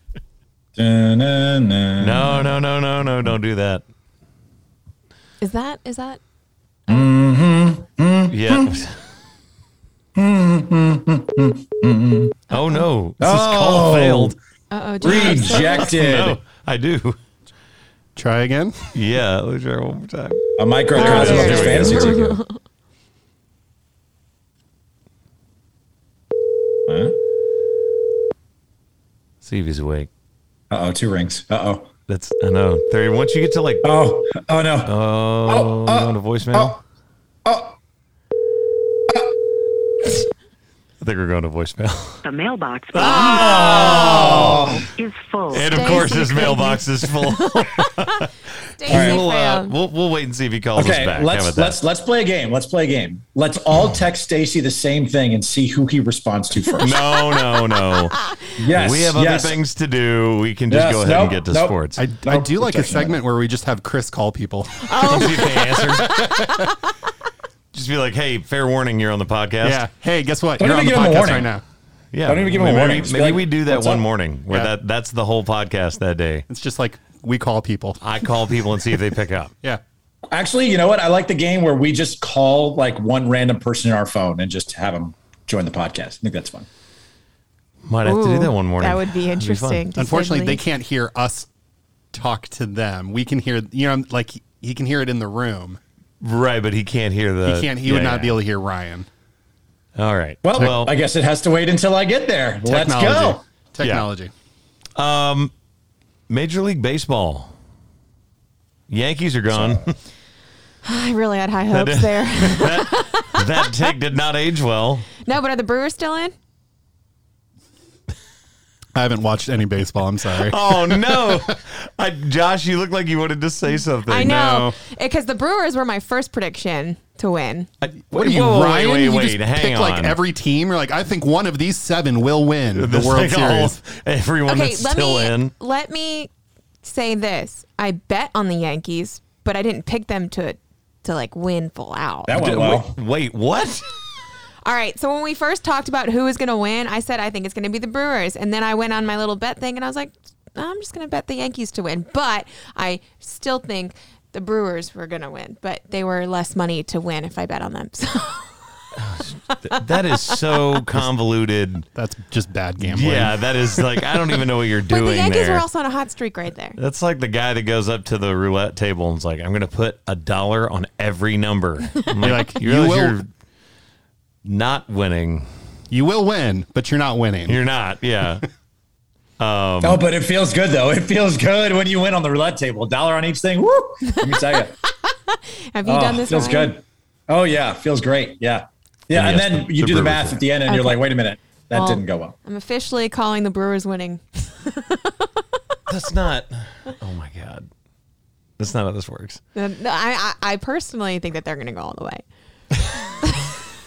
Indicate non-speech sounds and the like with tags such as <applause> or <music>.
Dun-dun-dun. No, no, no, no, no! Don't do that. Is that is that Yeah. oh no! This call Oh. failed. uh oh Rejected. No, I do. Try again. Yeah, let's try one more time. A microcosm Oh, of his there fantasy There we team. go. See if he's awake. Uh oh, two rings. Uh oh. That's I know. There. Once you get to like Oh, oh no. oh, on a voicemail. I think we're going to voicemail. The mailbox is full. And of of Stacy course, course his his couldn't. mailbox mailbox is full. Daisy we'll, uh, failed. we'll we'll wait and see if he calls us okay, back. How let's about that? Hmm. let's let's play a game. Let's play a game. Let's all text Stacy the same thing and see who he responds to first. <laughs> No, no, no. Yes, we have other yes. things to do. We can just Yes, go ahead and get nope, to nope. sports. <laughs> I, I do like a protection on segment where we just have Chris call people. Oh. And see if they answer. <laughs> just be like, hey, fair warning, you're on the podcast. Yeah. Hey, guess what? Don't You're on the even give him a podcast warning. right now. yeah. Don't even give 'em a maybe, warning. Maybe, Just be like, we do that "What's one up?" morning where Yeah. that that's the whole podcast that day. It's just like we call people. I call people and see if they pick up. Yeah. Actually, you know what? I like the game where we just call like one random person in our phone and just have them join the podcast. I think that's fun. Might have to do Ooh, that one morning. That would be That'd fun. interesting. to say the Unfortunately, they least. can't hear us talk to them. We can hear, you know, like he can hear it in the room. right, but he can't hear the. He can't. He yeah, would not yeah. be able to hear Ryan. All right. Well, well I guess it has to wait until I get there. Let's Technology. go. Technology. Major League Baseball. Yankees are gone. I really had high hopes there. <laughs> that take did not age well. no, but are the Brewers still in? I haven't watched any baseball. I'm <laughs> sorry. Oh no, <laughs> I, Josh, you look like you wanted to say something. I know No. because the Brewers were my first prediction to win. I, What are you, whoa, Ryan? Wait, wait, you wait. just hang pick on. like every team. You're like, I think one of these seven will win the, This World thing, all- Series. everyone Okay, that's let still me in. let me say this. I bet on the Yankees, but I didn't pick them to to like win full out. That went well. Wait, wait, <laughs> what? All right. So when we first talked about who was going to win, I said I think it's going to be the Brewers, and then I went on my little bet thing, and I was like, I'm just going to bet the Yankees to win, but I still think the Brewers were going to win, but they were less money to win if I bet on them. <laughs> So Th- that is so convoluted. That's just bad gambling. Yeah, that is like I don't even know what you're but doing the Yankees there. were also on a hot streak right there. That's like the guy that goes up to the roulette table and's like, "I'm going to put a dollar on every number." <laughs> I'm You're like, like, <laughs> "You you realize will- you're not winning. You will win, but you're not winning. <laughs> You're not. Yeah, No, but it feels good though. It feels good when you win on the roulette table. Dollar on each thing. Woo! Let me <laughs> tell you. Have you done this? feels Ryan? good. Oh yeah, feels great. Yeah, yeah. And And, yes, then the- you the do the Brewers math win. at the end, and you're Okay. like, wait a minute, that Well, didn't go well. I'm officially calling the Brewers winning. <laughs> <laughs> that's not. Oh my god, that's not how this works. No, I, I I personally think that they're going to go all the way.